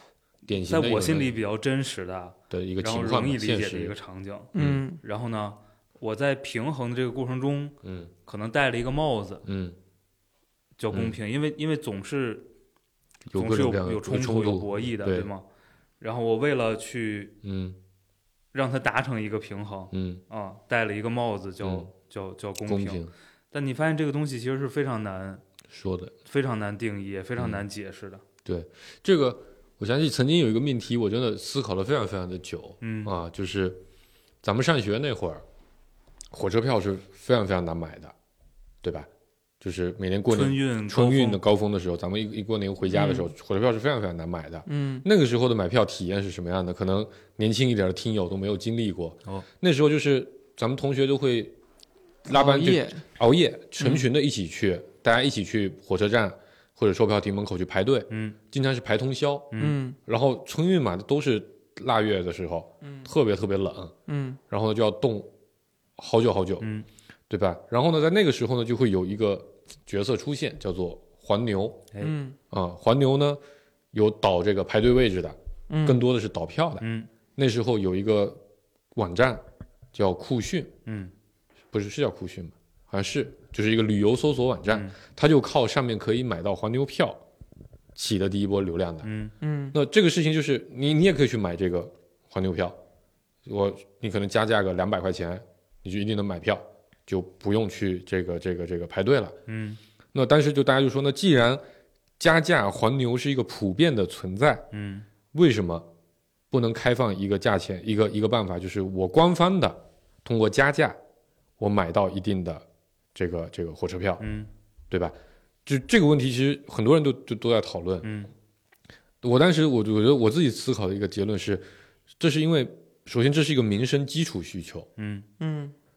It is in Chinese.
典型在的我一心个里比较真实的，的一个然后情况容易吧，理解现的一个实，场景。嗯然后呢，我在平衡的这个过程中，嗯可能戴了一个帽子嗯，叫公平，因为因为总是有总各是种有各样的有冲突、有博弈的，对对吗？然后我为了去嗯让它达成一个平衡嗯，啊，戴了一个帽子叫、嗯叫叫公公平但你发现这个东西其实是非常难、说的非常难定义、也非嗯常难解释的。这个，我想起曾经有一个命题，我真的思考了非常非常的久嗯啊，就是咱们上学那会儿，火车票是非常非常难买的，对吧？就是每年过春年运春运的高峰嗯高峰的时候，咱们一一过年回家的时候，火车票是非常非常难买的。嗯那个时候的买票体验是什么样的？可能年轻一点的听友都没有经历过。哦那时候就是咱们同学都会拉熬班就夜，嗯熬夜，成群的一起去，大家一起去火车站或者售票亭门口去排队，嗯经常是排通宵。嗯然后春运嘛，都是腊月的时候，嗯特别特别冷，嗯然后呢就要冻好久好久，嗯对吧？然后呢，在那个时候呢，就会有一个角色出现，叫做黄牛哎嗯啊、黄牛呢有倒这个排队位置的，嗯，更多的是倒票的。嗯那时候有一个网站叫酷讯，嗯不是是叫酷讯吗？好像是，就是一个旅游搜索网站，嗯它就靠上面可以买到黄牛票起的第一波流量的。嗯嗯那这个事情就是你你也可以去买这个黄牛票，我你可能加价个两百块钱，你就一定能买票，就不用去这个这个这个排队了。嗯那当时就大家就说，那既然加价黄牛是一个普遍的存在，嗯为什么不能开放一个价钱一个一个办法，就是我官方的通过加价，我买到一定的这个这个火车票，嗯对吧？就这个问题，其实很多人都都都在讨论。嗯我当时我我觉得我自己思考的一个结论是，这是因为首先这是一个民生基础需求，嗯嗯